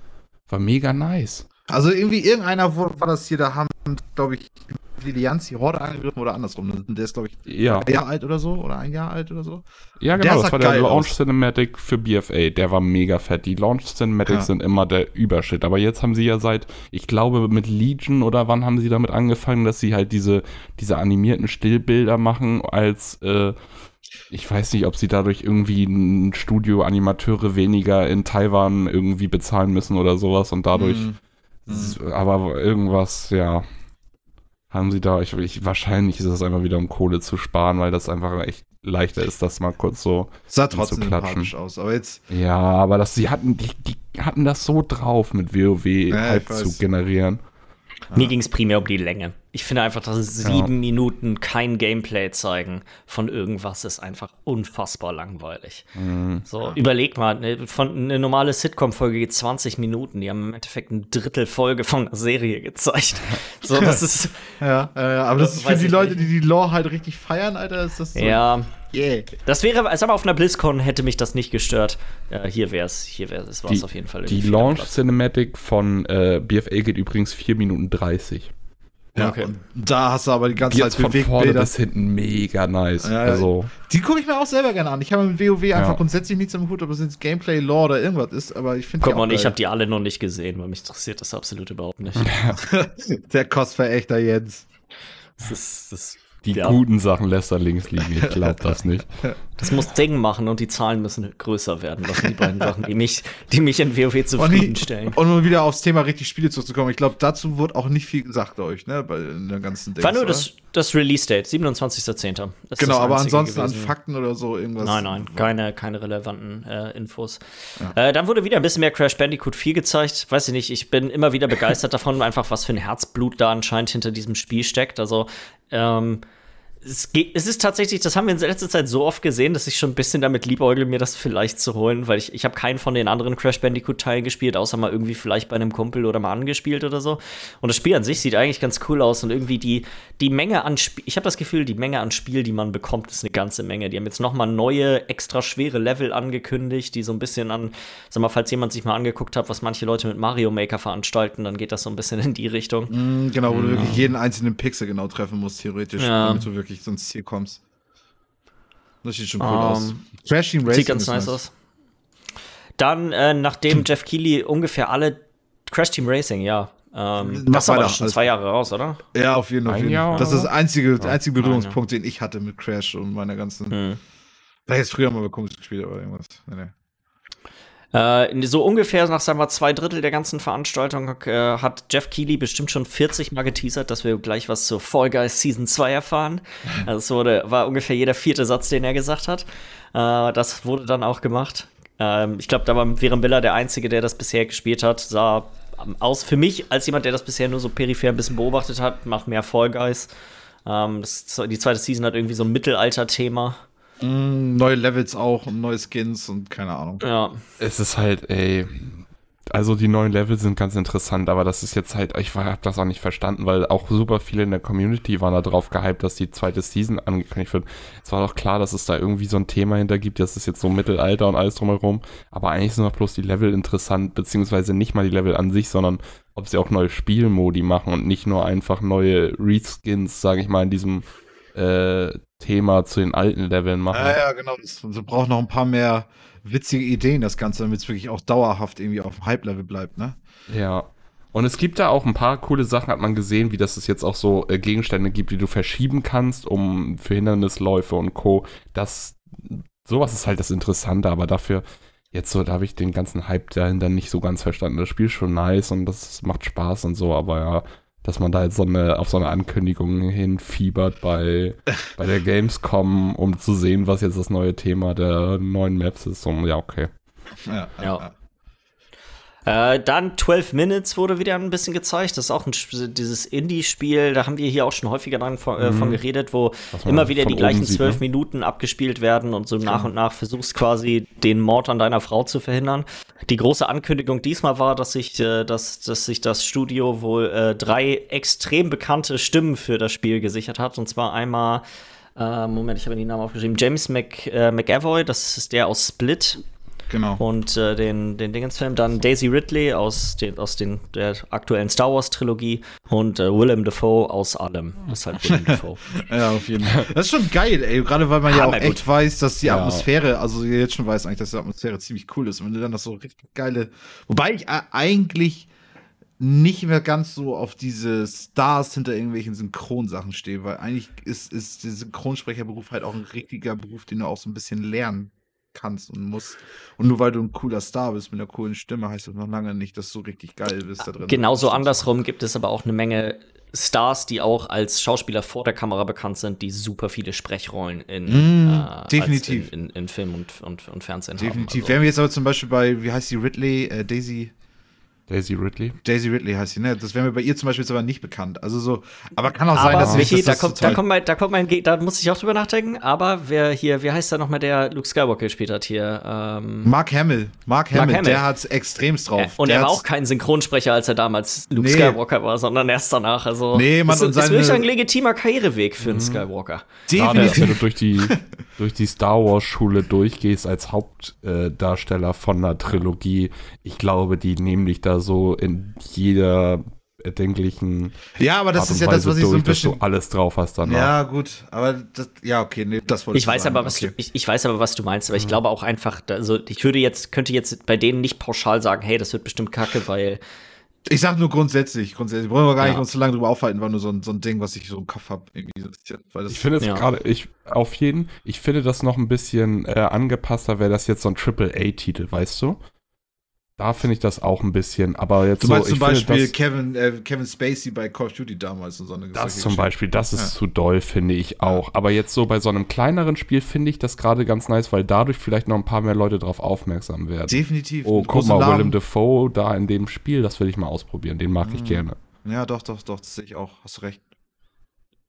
war mega nice. Also irgendwie irgendeiner war das hier, da haben, glaube ich, die Allianz die Horde angegriffen oder andersrum. Der ist, glaube ich, Ja, ein Jahr alt oder so oder ein Jahr alt oder so. ja genau, das war der Launch aus. Cinematic für BFA. Der war mega fett. Die Launch Cinematics Ja. sind immer der Überschritt. Aber jetzt haben sie ja seit, ich glaube, mit Legion oder wann haben sie damit angefangen, dass sie halt diese, diese animierten Stillbilder machen als, äh, ich weiß nicht, ob sie dadurch irgendwie ein Studio Animateure weniger in Taiwan irgendwie bezahlen müssen oder sowas und dadurch Mhm. S- Aber irgendwas, ja, haben sie da, ich, ich, wahrscheinlich ist es einfach wieder, um Kohle zu sparen, weil das einfach echt leichter ist, das mal kurz so. Sah zu trotzdem klatschen. sympathisch aus. Aber jetzt, Ja, aber das, sie hatten, die, die hatten das so drauf, mit WoW Ja, halt zu generieren. Mir ging es primär um die Länge. Ich finde einfach, dass es Ja. sieben Minuten kein Gameplay zeigen von irgendwas ist einfach unfassbar langweilig. Mhm. So, überleg mal, ne, von, eine normale Sitcom-Folge geht 20 Minuten. Die haben im Endeffekt ein Drittel Folge von einer Serie gezeigt. So, das ist, ja, äh, aber das Das ist für die Leute, nicht. die die Lore halt richtig feiern, Alter, ist das so. ja, Yeah. das wäre, sag mal, auf einer BlizzCon hätte mich das nicht gestört. Äh, hier wär's, hier wär's, es war es Die, auf jeden Fall. die Launch Platz. Cinematic von äh, BFA geht übrigens 4 Minuten 30. Ja, Okay. und da hast du aber die ganze Jetzt Zeit von vorne bis hinten mega nice. Ja, also, Die gucke ich mir auch selber gerne an. Ich habe mit WoW einfach Ja. grundsätzlich nichts am Hut, ob es jetzt Gameplay, Lore oder irgendwas ist, aber ich finde Guck die mal, ich habe die alle noch nicht gesehen, weil mich interessiert das absolut überhaupt nicht. Der Cosverächter Jens. Das ist, das, die ja. guten Sachen lässt er links liegen. Ich glaube das nicht. Das muss Ding machen und die Zahlen müssen größer werden. Das sind die beiden Sachen, die mich, die mich in WoW Und, die, zufriedenstellen. und um wieder aufs Thema richtig Spiele zurückzukommen, ich glaube, dazu wurde auch nicht viel gesagt, euch, ne, bei der ganzen Dings, War nur das, das Release-Date, 27.10. Das ist Genau, das aber ansonsten an gewesen. Fakten oder so irgendwas. Nein, nein, keine, keine relevanten äh, Infos. Äh, dann wurde wieder ein bisschen mehr Crash Bandicoot 4 gezeigt. Weiß ich nicht, ich bin immer wieder begeistert davon, einfach was für ein Herzblut da anscheinend hinter diesem Spiel steckt. Also, ähm, es, geht, es ist tatsächlich, das haben wir in letzter Zeit so oft gesehen, dass ich schon ein bisschen damit liebäugle, mir das vielleicht zu holen, weil ich, ich habe keinen von den anderen Crash Bandicoot-Teilen gespielt, außer mal irgendwie vielleicht bei einem Kumpel oder mal angespielt oder so. Und das Spiel an sich sieht eigentlich ganz cool aus und irgendwie die, die Menge an Spiel, ich habe das Gefühl, die Menge an Spiel, die man bekommt, ist eine ganze Menge. Die haben jetzt noch mal neue, extra schwere Level angekündigt, die so ein bisschen an, sag mal, falls jemand sich mal angeguckt hat, was manche Leute mit Mario Maker veranstalten, dann geht das so ein bisschen in die Richtung. Mm, genau, wo du wirklich jeden einzelnen Pixel genau treffen musst, theoretisch, Ja. damit du wirklich so ins Ziel kommst. Das sieht schon cool Ähm, aus. Team Racing Sieht ganz ist nice aus. Dann, äh, nachdem Jeff Keighley ungefähr alle Crash Team Racing, ja. Ähm, das ist doch schon zwei Jahre raus, oder? Ja, auf jeden, auf Ein jeden. Jahr Das ist das einzige, der einzige Ein Berührungspunkt, den ich hatte mit Crash und meiner ganzen. Hm. Vielleicht jetzt früher mal bei Kumpels gespielt, aber irgendwas. Nee, nee. Äh, so ungefähr nach, sagen wir, zwei Drittel der ganzen Veranstaltung äh, hat Jeff Keighley bestimmt schon 40 Mal geteasert, dass wir gleich was zur Fall Guys Season 2 erfahren. Also es wurde, war ungefähr jeder vierte Satz, den er gesagt hat. Äh, das wurde dann auch gemacht. Ähm, ich glaube, da war Viren Biller der Einzige, der das bisher gespielt hat. Sah aus für mich, als jemand, der das bisher nur so peripher ein bisschen beobachtet hat, macht mehr Fall Guys. Ähm, das, die zweite Season hat irgendwie so ein Mittelalter-Thema. Mm, neue Levels auch und neue Skins und keine Ahnung. Ja. Es ist halt, ey, also die neuen Level sind ganz interessant, aber das ist jetzt halt, ich habe das auch nicht verstanden, weil auch super viele in der Community waren da drauf gehypt, dass die zweite Season angekündigt wird. Es war doch klar, dass es da irgendwie so ein Thema hinter gibt, das ist jetzt so Mittelalter und alles drumherum, aber eigentlich sind doch bloß die Level interessant, beziehungsweise nicht mal die Level an sich, sondern ob sie auch neue Spielmodi machen und nicht nur einfach neue Reskins, sage ich mal, in diesem äh, Thema zu den alten Leveln machen. Ja, ja, genau. Wir brauchen noch ein paar mehr witzige Ideen, das Ganze, damit es wirklich auch dauerhaft irgendwie auf dem Hype-Level bleibt, ne? Ja. Und es gibt da auch ein paar coole Sachen, hat man gesehen, wie dass es jetzt auch so äh, Gegenstände gibt, die du verschieben kannst, um für Hindernisläufe und Co. Das, sowas ist halt das Interessante, aber dafür, jetzt so, da habe ich den ganzen Hype dahinter nicht so ganz verstanden. Das Spiel ist schon nice und das macht Spaß und so, aber ja, dass man da jetzt so eine, auf so eine Ankündigung hinfiebert bei, bei der Gamescom, um zu sehen, was jetzt das neue Thema der neuen Maps ist. Und ja, okay. Ja. ja. Äh, dann 12 Minutes wurde wieder ein bisschen gezeigt. Das ist auch ein, dieses Indie-Spiel, da haben wir hier auch schon häufiger dann von, äh, von mhm. geredet, wo immer wieder die gleichen zwölf ne? Minuten abgespielt werden und so nach und nach versuchst quasi den Mord an deiner Frau zu verhindern. Die große Ankündigung diesmal war, dass sich, äh, dass, dass sich das Studio wohl äh, drei extrem bekannte Stimmen für das Spiel gesichert hat. Und zwar einmal Uh, Moment, ich habe den Namen aufgeschrieben. James Mc, äh, McAvoy, das ist der aus Split. Genau. Und äh, den, den Dingens-Film. Dann Daisy Ridley aus, den, aus den, der aktuellen Star Wars-Trilogie und äh, Willem Dafoe aus allem. Das ist halt Willem Dafoe. ja, auf jeden Fall. Das ist schon geil, ey. Gerade weil man ja, ja auch echt gut. weiß, dass die ja. Atmosphäre, also jetzt schon weiß eigentlich, dass die Atmosphäre ziemlich cool ist. Und wenn du dann das so richtig geile. Wobei ich äh, eigentlich nicht mehr ganz so auf diese Stars hinter irgendwelchen Synchronsachen stehe, weil eigentlich ist, ist der Synchronsprecherberuf halt auch ein richtiger Beruf, den du auch so ein bisschen lernen kannst und musst. Und nur weil du ein cooler Star bist mit einer coolen Stimme, heißt das noch lange nicht, dass du richtig geil bist da drin. Genauso andersrum gibt es aber auch eine Menge Stars, die auch als Schauspieler vor der Kamera bekannt sind, die super viele Sprechrollen in, mm, äh, definitiv. In, in, in, Film und, und, und Fernsehen definitiv. haben. Definitiv. Also. Wären wir jetzt aber zum Beispiel bei, wie heißt die, Ridley, äh, Daisy Daisy Ridley. Daisy Ridley heißt sie, ne? Das wäre mir bei ihr zum Beispiel jetzt aber nicht bekannt. Also so, aber kann auch sein, aber dass Michi, da, kommt, da kommt mein, da kommt mein, da muss ich auch drüber nachdenken. Aber wer hier, wie heißt da nochmal der Luke Skywalker gespielt hat hier? Ähm, Mark Hamill. Mark Hamill, Mark Hamill. der hat's extremst drauf. Äh, und der er war auch kein Synchronsprecher, als er damals Luke nee. Skywalker war, sondern erst danach. Also, nee, man, ist, und ist wirklich ein legitimer Karriereweg für einen mhm. Skywalker. Definitiv. Gerade, wenn du durch die, durch die Star Wars Schule durchgehst als Hauptdarsteller äh, von einer Trilogie, ich glaube, die nehmen dich da so in jeder erdenklichen. Ja, aber das ist ja das, was ich durch, so ein bisschen. Dass du alles drauf hast dann. Ja, gut, aber das, ja, okay, nee, das wollte ich. Ich weiß sagen. aber, was okay. du, ich, ich, weiß aber, was du meinst, aber mhm. ich glaube auch einfach, also ich würde jetzt, könnte jetzt bei denen nicht pauschal sagen, hey, das wird bestimmt kacke, weil. Ich sag nur grundsätzlich, grundsätzlich. Wollen wir gar ja. nicht uns zu lange drüber aufhalten, war nur so ein, so ein Ding, was ich so im Kopf habe. ich finde es ja. gerade, ich, auf jeden, ich finde das noch ein bisschen äh, angepasster, wäre das jetzt so ein Triple-A-Titel, weißt du? Da finde ich das auch ein bisschen, aber jetzt Du meinst so, zum Beispiel finde, Kevin, äh, Kevin Spacey bei Call of Duty damals und so eine Das zum Beispiel, das ist ja. zu doll, finde ich auch. Aber jetzt so bei so einem kleineren Spiel finde ich das gerade ganz nice, weil dadurch vielleicht noch ein paar mehr Leute drauf aufmerksam werden. Definitiv. Oh, guck mal, Willem Dafoe da in dem Spiel, das will ich mal ausprobieren. Den mag mhm. ich gerne. Ja, doch, doch, doch, das sehe ich auch. Hast recht.